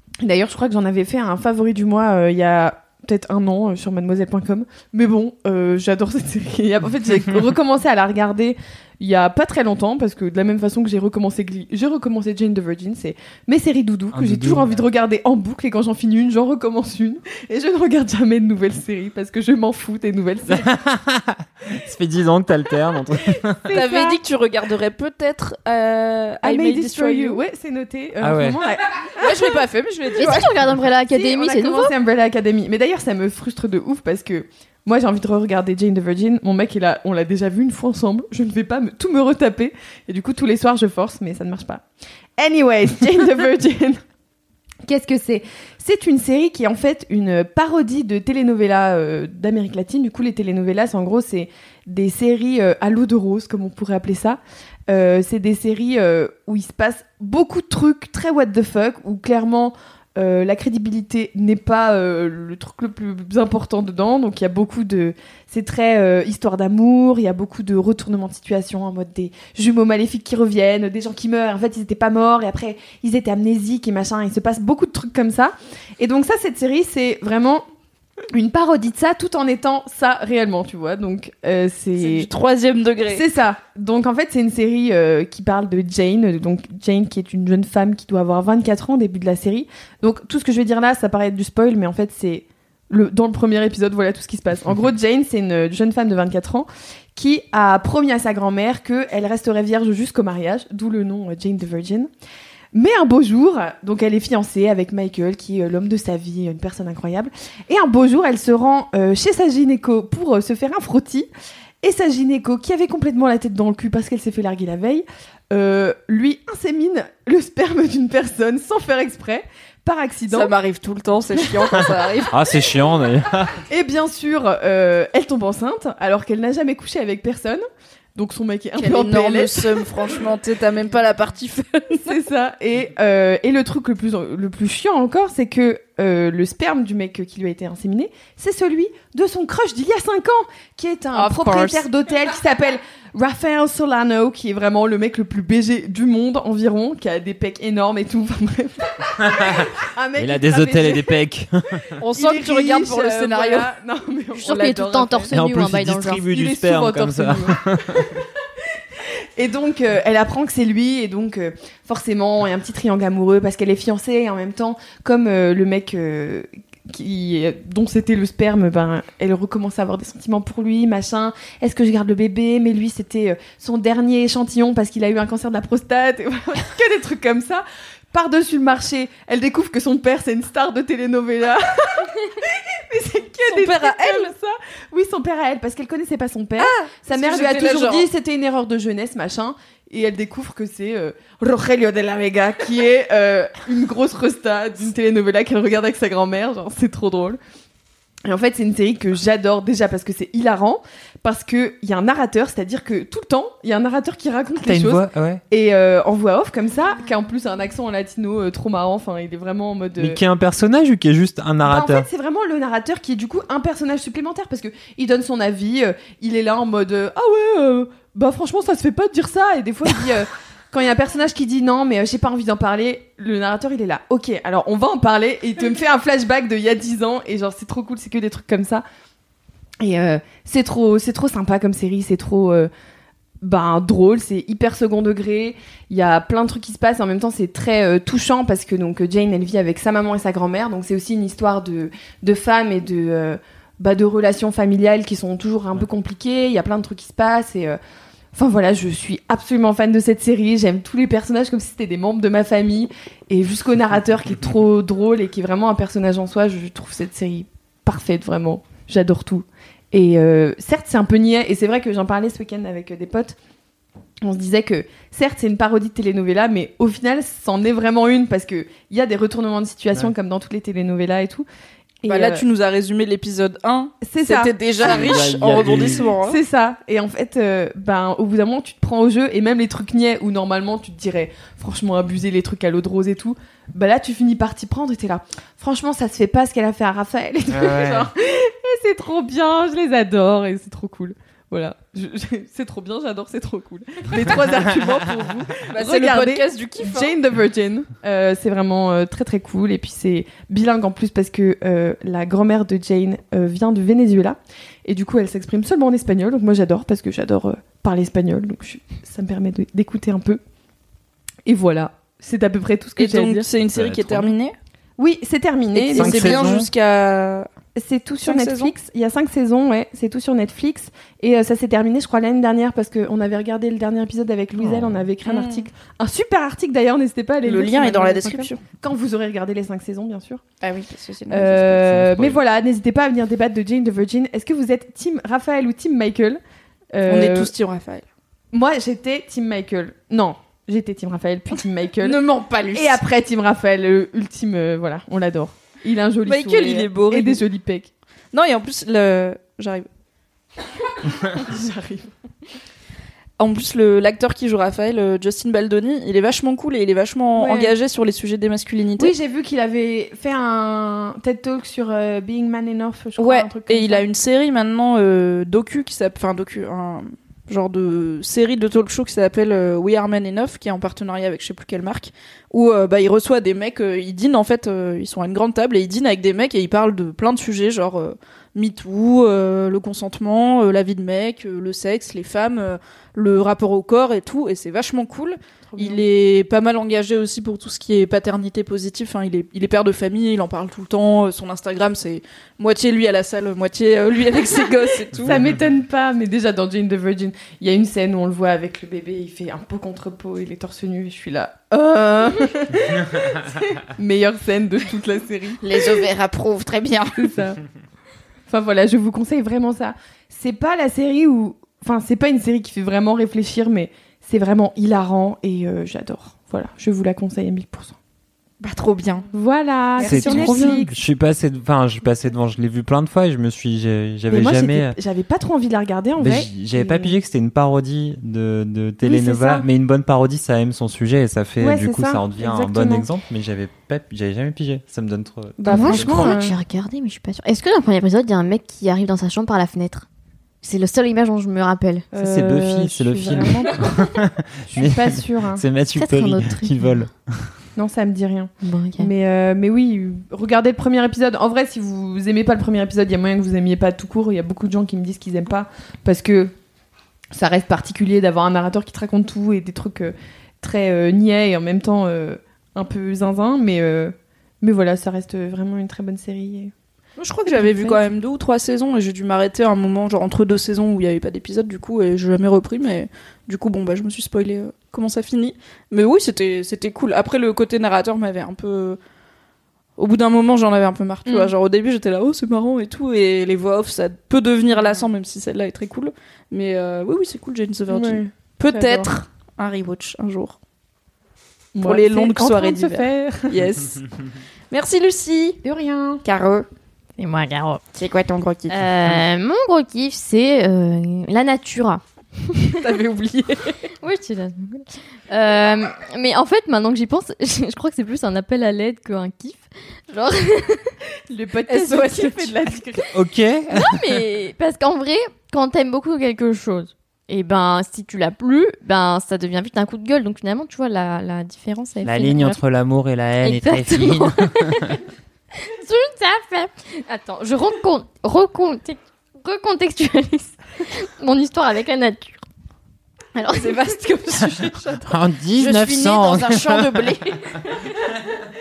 D'ailleurs, je crois que j'en avais fait un favori du mois euh, il y a peut-être un an euh, sur mademoiselle.com. Mais bon, j'adore cette série. En fait, j'ai recommencé à la regarder il y a pas très longtemps parce que de la même façon que j'ai recommencé Glee, j'ai recommencé Jane the Virgin. C'est mes séries doudou que j'ai toujours envie de regarder en boucle et quand j'en finis une, j'en recommence une. Et je ne regarde jamais de nouvelles séries parce que je m'en fous des nouvelles séries. Ça fait 10 ans que t'alternes entre. T'avais dit que tu regarderais peut-être euh, I May Destroy You. Ouais, c'est noté. Euh, Ah ouais. moment, ouais. Ouais, je l'ai pas fait, mais je l'ai dit. Mais si tu regardes Umbrella Academy, Si, c'est nouveau. Umbrella Academy. Mais d'ailleurs, ça me frustre de ouf parce que moi, j'ai envie de regarder Jane the Virgin. Mon mec, il a, on l'a déjà vu une fois ensemble. Je ne vais pas me- tout me retaper. Et du coup, tous les soirs, je force, mais ça ne marche pas. Anyways, Jane the Virgin. Qu'est-ce que c'est? C'est une série qui est en fait une parodie de telenovela euh, d'Amérique latine. Du coup, les telenovelas, en gros, c'est des séries euh, à l'eau de rose, comme on pourrait appeler ça. Euh, c'est des séries euh, où il se passe beaucoup de trucs très what the fuck, où clairement euh, la crédibilité n'est pas euh, le truc le plus important dedans. Donc il y a beaucoup de, c'est très euh, histoire d'amour. Il y a beaucoup de retournements de situation en mode des jumeaux maléfiques qui reviennent, des gens qui meurent. En fait, ils étaient pas morts et après ils étaient amnésiques et machin. Il se passe beaucoup de trucs comme ça. Et donc ça, cette série, c'est vraiment une parodie de ça, tout en étant ça réellement, tu vois. Donc euh, C'est du troisième degré. c'est ça. Donc en fait, c'est une série euh, qui parle de Jane. Donc Jane qui est une jeune femme qui doit avoir 24 ans au début de la série. Donc tout ce que je vais dire là, ça paraît être du spoil, mais en fait c'est le dans le premier épisode, voilà tout ce qui se passe. En gros, Jane, c'est une jeune femme de 24 ans qui a promis à sa grand-mère qu'elle resterait vierge jusqu'au mariage, d'où le nom euh, Jane the Virgin. Mais un beau jour, donc elle est fiancée avec Michael, qui est euh, l'homme de sa vie, une personne incroyable. Et un beau jour, elle se rend euh, chez sa gynéco pour euh, se faire un frottis. Et sa gynéco, qui avait complètement la tête dans le cul parce qu'elle s'est fait larguer la veille, euh, lui insémine le sperme d'une personne sans faire exprès, par accident. Ça m'arrive tout le temps, c'est chiant quand ça arrive. Ah, c'est chiant d'ailleurs. Et bien sûr, euh, elle tombe enceinte alors qu'elle n'a jamais couché avec personne. Donc son mec est un Quel peu en énorme seum, franchement, t'as même pas la partie fun. C'est ça. Et, euh, et le truc le plus, le plus chiant encore, c'est que euh, le sperme du mec qui lui a été inséminé, c'est celui de son crush d'il y a 5 ans, qui est un Of propriétaire d'hôtel qui s'appelle Raphaël Solano, qui est vraiment le mec le plus BG du monde environ, qui a des pecs énormes et tout. Enfin, bref. Un mec Il a des hôtels et des pecs. On sent que tu regardes pour le euh, scénario. voilà. Non, mais Je suis on sûre qu'il est l'adore, tout le temps torse Et en nu, plus, un bail il dans le genre. distribue Il du est sperme comme torse ça. nu. Et donc, euh, elle apprend que c'est lui, et donc, euh, forcément, il y a un petit triangle amoureux parce qu'elle est fiancée, et en même temps, comme euh, le mec dont c'était le sperme, ben, elle recommence à avoir des sentiments pour lui, machin. Est-ce que je garde le bébé? Mais lui, c'était son dernier échantillon parce qu'il a eu un cancer de la prostate, que des trucs comme ça. Par-dessus le marché, elle découvre que son père, c'est une star de telenovela. Mais c'est que Son des père à comme ça. Oui, son père à elle, parce qu'elle connaissait pas son père. Sa parce mère lui a toujours genre- dit c'était une erreur de jeunesse, machin. Et elle découvre que c'est euh, Rogelio de la Vega, qui est euh, une grosse resta d'une telenovela qu'elle regarde avec sa grand-mère. Genre, c'est trop drôle. Et en fait, c'est une série que j'adore déjà parce que c'est hilarant, parce qu'il y a un narrateur, c'est-à-dire que tout le temps, il y a un narrateur qui raconte T'as les une choses. voix, ouais. Et euh, en voix off, comme ça, qui a en plus un accent en latino euh, trop marrant. Enfin, il est vraiment en mode. euh, Mais qui est un personnage ou qui est juste un bah, en narrateur fait, c'est vraiment le narrateur qui est du coup un personnage supplémentaire parce que il donne son avis, euh, il est là en mode euh, ah ouais, euh, bah franchement ça se fait pas de dire ça et des fois il dit euh, quand il y a un personnage qui dit non mais euh, j'ai pas envie d'en parler, le narrateur il est là. Ok, alors on va en parler et il te me fait un flashback de il y a 10 ans et genre c'est trop cool, c'est que des trucs comme ça. Et euh, c'est trop c'est trop sympa comme série, c'est trop euh, ben drôle, c'est hyper second degré. Il y a plein de trucs qui se passent et en même temps c'est très euh, touchant parce que donc Jane elle vit avec sa maman et sa grand-mère donc c'est aussi une histoire de de femmes et de euh, bah, de relations familiales qui sont toujours un peu compliquées. Il y a plein de trucs qui se passent et euh, Enfin voilà, je suis absolument fan de cette série. J'aime tous les personnages comme si c'était des membres de ma famille. Et jusqu'au narrateur qui est trop drôle et qui est vraiment un personnage en soi, je trouve cette série parfaite, vraiment. J'adore tout. Et euh, certes, c'est un peu niais. Et c'est vrai que j'en parlais ce week-end avec euh, des potes. On se disait que certes, c'est une parodie de telenovela, mais au final, c'en est vraiment une parce qu'il y a des retournements de situation Ouais. comme dans toutes les telenovelas et tout. Et, Bah là, euh, tu nous as résumé l'épisode 1. c'est ça. C'était déjà Il y a- riche il y a en rebondissements. hein. C'est ça. Et en fait, euh, ben, au bout d'un moment, tu te prends au jeu et même les trucs niais où normalement tu te dirais, franchement, abuser les trucs à l'eau de rose et tout. Bah là, tu finis par t'y prendre et t'es là. Franchement, ça se fait pas ce qu'elle a fait à Raphaël. Et, tout. Ouais. Genre, et c'est trop bien, je les adore et c'est trop cool. Voilà. C'est trop bien, j'adore, c'est trop cool. Les trois arguments pour vous. Bah, c'est le Regardez podcast du kiff. hein. Jane the Virgin, Euh, c'est vraiment euh, très très cool et puis c'est bilingue en plus parce que euh, la grand-mère de Jane euh, vient du Venezuela et du coup elle s'exprime seulement en espagnol donc moi j'adore parce que j'adore euh, parler espagnol donc je- ça me permet d'écouter un peu et voilà c'est à peu près tout ce que j'ai à donc, dire. c'est une série Ouais, qui est terminée? Oui c'est terminé Et c'est bien jusqu'à. C'est tout sur Netflix il y a cinq saisons ouais c'est tout sur Netflix et euh, ça s'est terminé je crois l'année dernière parce qu'on avait regardé le dernier épisode avec Louiselle Oh. on avait écrit un Mm. article un super article d'ailleurs n'hésitez pas à aller Le lire lien sur est dans la description. quand vous aurez regardé les cinq saisons bien sûr Ah oui, parce que c'est le- Euh, mais voilà, n'hésitez pas à venir débattre de Jane the Virgin. Est-ce que vous êtes Team Raphaël ou Team Michael Euh, On est tous Team Raphaël. Moi, j'étais Team Michael. Non, j'étais Team Raphaël puis Team Michael. Ne mens pas, Lucie. Et après Team Raphaël, euh, ultime, voilà, on l'adore. Il a un joli Michael, sourire il est beau, et des jolis pecs. Non, et en plus, le... j'arrive. J'arrive. En plus, l'acteur qui joue Raphaël, euh, Justin Baldoni, il est vachement cool et il est vachement Ouais. engagé sur les sujets des masculinités. Oui, j'ai vu qu'il avait fait un TED Talk sur euh, Being Man Enough, je crois. ouais, un truc comme et il a une série maintenant euh, docu qui s'appelle. Enfin, docu, un genre de série de talk show qui s'appelle euh, We Are Men Enough, qui est en partenariat avec je sais plus quelle marque, où euh, bah, il reçoit des mecs, euh, ils dînent en fait, euh, ils sont à une grande table et ils dînent avec des mecs et ils parlent de plein de sujets, genre euh, MeToo, le consentement, la vie de mec, le sexe, les femmes, le rapport au corps et tout, et c'est vachement cool. Il est pas mal engagé aussi pour tout ce qui est paternité positive. Enfin, il est, il est père de famille, il en parle tout le temps. Euh, Son Instagram, c'est moitié lui à la salle, moitié euh, lui avec ses gosses et tout. Ça m'étonne pas, mais déjà dans Jane the Virgin, il y a une scène où on le voit avec le bébé, il fait un pot contre pot, il est torse nu, et je suis là. Euh... Meilleure scène de toute la série. Les ovaires approuvent très bien. C'est ça. Enfin voilà, je vous conseille vraiment ça. C'est pas la série où. Enfin, c'est pas une série qui fait vraiment réfléchir, mais c'est vraiment hilarant et euh, j'adore. Voilà, je vous la conseille à 1000%. Bah, trop bien. Voilà, C'est sur trop bien. Netflix. Je suis passé, de- enfin, je suis passé devant, je l'ai vu plein de fois et je me suis, j'avais jamais. j'avais pas trop envie de la regarder en Mais vrai. J'avais pas pigé que c'était une parodie de, de telenovela, ça. mais une bonne parodie, ça aime son sujet et ça fait, Ouais, du coup, ça, ça, en devient un bon exemple, mais j'avais pas, j'avais jamais pigé. Ça me donne trop. Bah, Moi, je crois euh, que j'ai regardé, mais je suis pas sûre. Est-ce que dans le premier épisode, il y a un mec qui arrive dans sa chambre par la fenêtre? C'est le seul image dont je me rappelle. Ça, c'est euh, Buffy, c'est je le film. vraiment- Je suis Mais- pas sûre. hein. C'est Matthew Perry qui vole. Non, ça me dit rien. Bon. Mais, euh, mais oui, euh, regardez le premier épisode. En vrai, si vous aimez pas le premier épisode, il y a moyen que vous aimiez pas tout court. Il y a beaucoup de gens qui me disent qu'ils aiment pas parce que ça reste particulier d'avoir un narrateur qui te raconte tout et des trucs euh, très euh, niais et en même temps euh, un peu zinzin. Mais, euh, mais voilà, ça reste vraiment une très bonne série. Moi, je crois que j'avais vu quand même deux ou trois saisons et j'ai dû m'arrêter à un moment, genre entre deux saisons où il y avait pas d'épisode du coup et j'ai jamais repris. Mais du coup, bon, bah, je me suis spoilé euh, comment ça finit. Mais oui, c'était c'était cool. Après, le côté narrateur m'avait un peu. Au bout d'un moment, j'en avais un peu marre, tu Mm. vois. Genre, au début, j'étais là, oh, c'est marrant et tout. Et les voix off, ça peut devenir lassant, même si celle-là est très cool. Mais euh, oui, oui, c'est cool, Jane the Virgin. Ouais. Peut-être un rewatch un jour. Pour Moi, les longues soirées d'hiver. Yes. Merci, Lucie. De rien. Caro, Et moi, Garo. c'est quoi ton gros kiff Euh, mon gros kiff, c'est euh, la nature. T'avais oublié. Oui, je suis là. Euh, mais en fait, maintenant que j'y pense, je crois que c'est plus un appel à l'aide qu'un kiff. Genre, Le podcast SOS, qui fait de la discrétion. Ok. non, mais parce qu'en vrai, quand t'aimes beaucoup quelque chose, et ben si tu l'as plus, ben ça devient vite un coup de gueule. Donc finalement, tu vois la, la différence. elle La fait- ligne entre l'amour et la haine est très fine. Tout à fait. Attends, je recon- reconte- recontextualise mon histoire avec la nature. Alors, C'est vaste comme sujet. En Je suis née 1900. dans un champ de blé.